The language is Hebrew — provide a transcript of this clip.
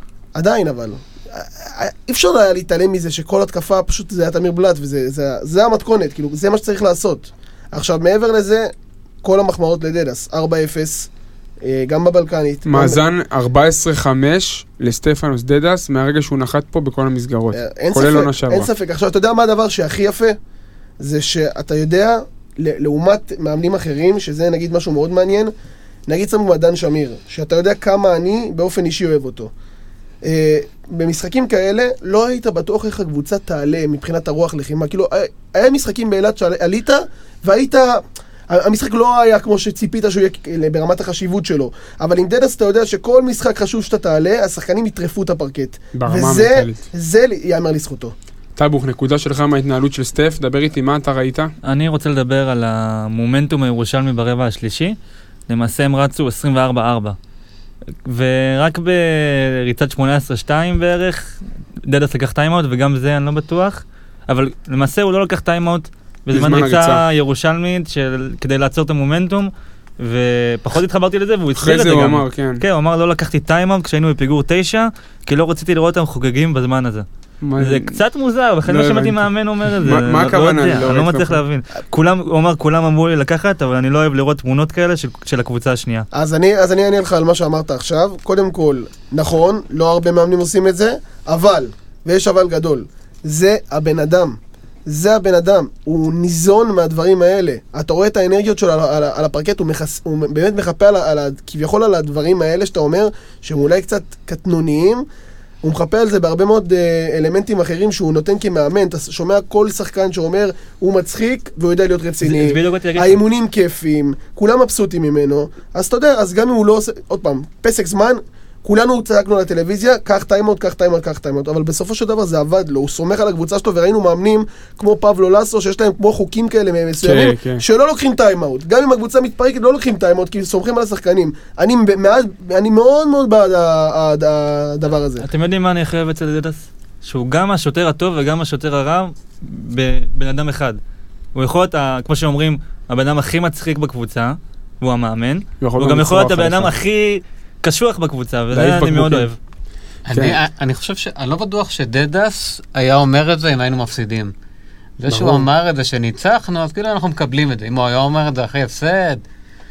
עדיין אבל. אי אפשר היה להתעלם מזה שכל התקפה פשוט זה היה תמיר בלאט, וזה זה, זה המתכונת, כאילו, זה מה שצריך לעשות. עכשיו, מעבר לזה, כל המחמאות לדדס, 4-0, אה, גם בבלקנית. מאזן 14-5 לסטפנוס דדס מהרגע שהוא נחת פה בכל המסגרות. אה, אין כולל עונה שעברה. אין ספק. עכשיו, אתה יודע מה הדבר שהכי יפה? זה שאתה יודע, לעומת מאמנים אחרים, שזה נגיד משהו מאוד מעניין, נגיד שמו דן שמיר, שאתה יודע כמה אני באופן אישי אוהב אותו. אה, במשחקים כאלה, לא היית בטוח איך הקבוצה תעלה מבחינת הרוח לחימה. כאילו, היה- היה משחקים באילת שעלית, והיית... המשחק לא היה כמו שציפית שהוא יהיה ברמת החשיבות שלו, אבל עם דדס אתה יודע שכל משחק חשוב שאתה תעלה, השחקנים יטרפו את הפרקט. ברמה וזה, המנטלית. זה ייאמר לזכותו. טאבוך, נקודה שלך מההתנהלות של סטף, דבר איתי מה אתה ראית? אני רוצה לדבר על המומנטום הירושלמי ברבע השלישי. למעשה הם רצו 24-4. ורק בריצת 18-2 בערך, דדס לקח טיימאוט, וגם זה אני לא בטוח. אבל למעשה הוא לא לקח טיימאוט בזמן ריצה. ירושלמית של, כדי לעצור את המומנטום, ופחות התחברתי לזה, והוא אחרי הסביר את זה זה הוא גם. אמר, כן. כן, הוא אמר לא לקחתי טיימאוט כשהיינו בפיגור 9, כי לא רציתי לראות אותם חוגגים בזמן הזה. זה קצת מוזר, לכן לא לא שמעתי. מאמן אומר את זה. מה- לא הכוונה? אני לא אני לא מצליח. להבין. כולם, הוא אמר, כולם אמרו לי לקחת, אבל אני לא אוהב לראות תמונות כאלה של- הקבוצה השנייה. אז אני, אז אני אענה לך על מה שאמרת עכשיו. קודם כל, נכון, לא הרבה מאמנים עושים את זה, אבל, ויש אבל גדול, זה הבן אדם. זה הבן אדם, הוא ניזון מהדברים האלה. אתה רואה את האנרגיות שלו על, על, על הפרקט, הוא, מחס, הוא באמת מחפה על, על, כביכול על הדברים האלה שאתה אומר, שהם אולי קצת קטנוניים. הוא מחפה על זה בהרבה מאוד אה, אלמנטים אחרים שהוא נותן כמאמן. אתה שומע כל שחקן שאומר, הוא מצחיק והוא יודע להיות רציני. האימונים כיפים, כולם מבסוטים ממנו, אז אתה יודע, אז גם אם הוא לא עושה, עוד פעם, פסק זמן, כולנו צעקנו על הטלוויזיה, קח טיימאוט, קח טיימאוט, קח טיימאוט, אבל בסופו של דבר זה עבד לו, הוא סומך על הקבוצה שלו, וראינו מאמנים כמו פבלו לסו, שיש להם כמו חוקים כאלה מסוימים, כן. שלא לוקחים טיימאוט. גם אם הקבוצה מתפרקת, לא לוקחים טיימאוט, כי סומכים על השחקנים. אני, מעט, אני מאוד מאוד בעד הדבר הזה. אתם יודעים מה אני הכי אוהב אצל דדס? שהוא גם השוטר הטוב וגם השוטר הרע בבן אדם אחד. הוא יכול להיות, כמו שאומרים, הבן אדם הכי מצחיק בקבוצה, והוא המאמן. הוא גם יכול להיות הבן אדם. הכי קשוח בקבוצה, וזה אני מאוד. אוהב. כן. אני, אני חושב ש... אני לא בטוח שדדס היה אומר את זה אם היינו מפסידים. זה שהוא ברור. אמר את זה שניצחנו, אז כאילו אנחנו מקבלים את זה. אם הוא היה אומר את זה אחרי הפסד,